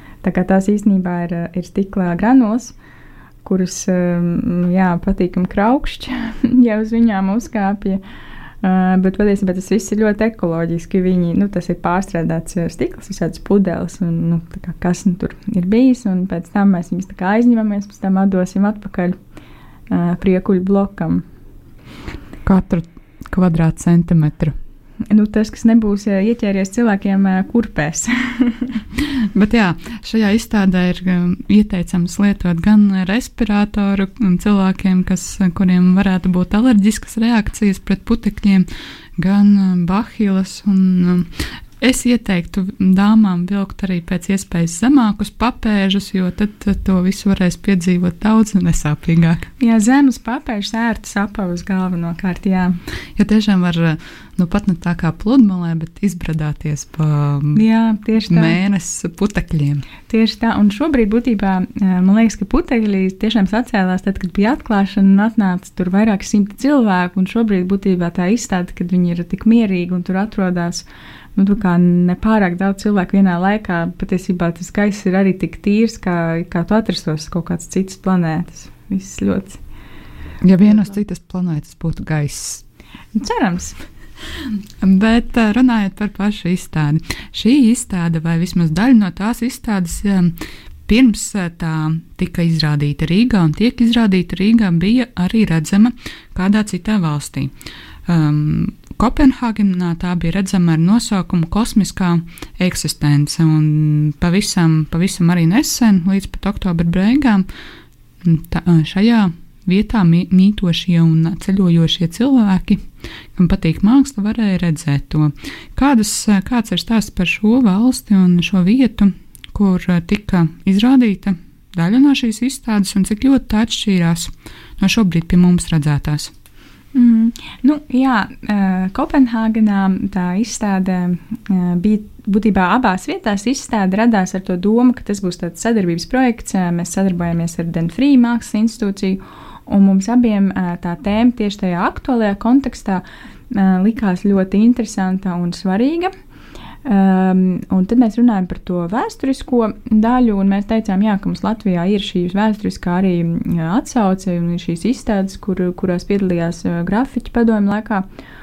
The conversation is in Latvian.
Tā kā tās īstenībā ir, ir stikla granulas, kuras jā, patīkami kraukšķi, ja uz viņām uzkāpja. Uh, bet patiesībā tas viss ir ļoti ekoloģiski. Viņi, nu, tas ir pārstrādāts stikls, visādas pudeles, un nu, kā, kas nu, tur ir bijis. Pēc tam mēs viņus aizņemamies, pēc tam atdosim atpakaļ uh, priekuļu blokam. Katru kvadrātcentimetru nu, tas, kas nebūs ieķēries cilvēkiem kurpēs. Bet jā, šajā izstādē ir ieteicams lietot gan respiratoru cilvēkiem, kas, kuriem varētu būt alerģiskas reakcijas pret putekļiem, gan bahilas un Es ieteiktu dāmām vilkt arī pēc iespējas zemākus papēžus, jo tad, to visu varēs piedzīvot daudz nesāpīgāk. Jā, zemes papēžus ērtas apavus galvenokārt, jā. Jo tiešām var, nu pat ne tā kā pludmalē, bet izbradāties pa jā, mēnesi putekļiem. Tieši tā, un šobrīd būtībā man liekas, ka putekļi tiešām sacēlās tad, kad bija atklāšana un atnāca tur vairāk simti cilvēku, un šobrīd būtībā tā izstāde, kad viņi ir tik mierīgi un tur atrodas nu, nepārāk daudz cilvēku vienā laikā. Patiesībā tas gaiss ir arī tik tīrs, kā, kā tu atrastos kaut kādas citas planētas. Viss ļoti. Ja viena uz citas planētas būtu gaiss. Cerams. Bet runājot par pašu izstādi, šī izstāde, vai vismaz daļa no tās izstādes, pirms tā tika izrādīta Rīgā un tiek izrādīta Rīgā, bija arī redzama kādā citā valstī. Um, Kopenhāgenā tā bija redzama ar nosaukumu Kosmiskā eksistence, un pavisam, pavisam arī nesen, līdz pat oktobra beigām, tā, šajā vietā mītošie un ceļojošie cilvēki, kam patīk māksla, varēja redzēt to. Kādas, kāds ir stāsts par šo valsti un šo vietu, kur tika izrādīta daļa no šīs izstādes, un cik ļoti tā atšķīrās no šobrīd pie mums redzētās? Mm, nu, jā, Kopenhāgenā tā izstāde bija būtībā abās vietās. Izstāde radās ar to domu, ka tas būs tāds sadarbības projekts. Mēs sadarbojamies ar Denfrī Mākslas institūciju, un mums abiem tā tēma tieši tajā aktuālajā kontekstā likās ļoti interesanta un svarīga. Um, un tad mēs runājam par to vēsturisko daļu, un mēs teicām, jā, ka mums Latvijā ir šī vēsturiskā arī atsauce un šīs izstādes, kur, kurās piedalījās uh, grafiķi padomju laikā.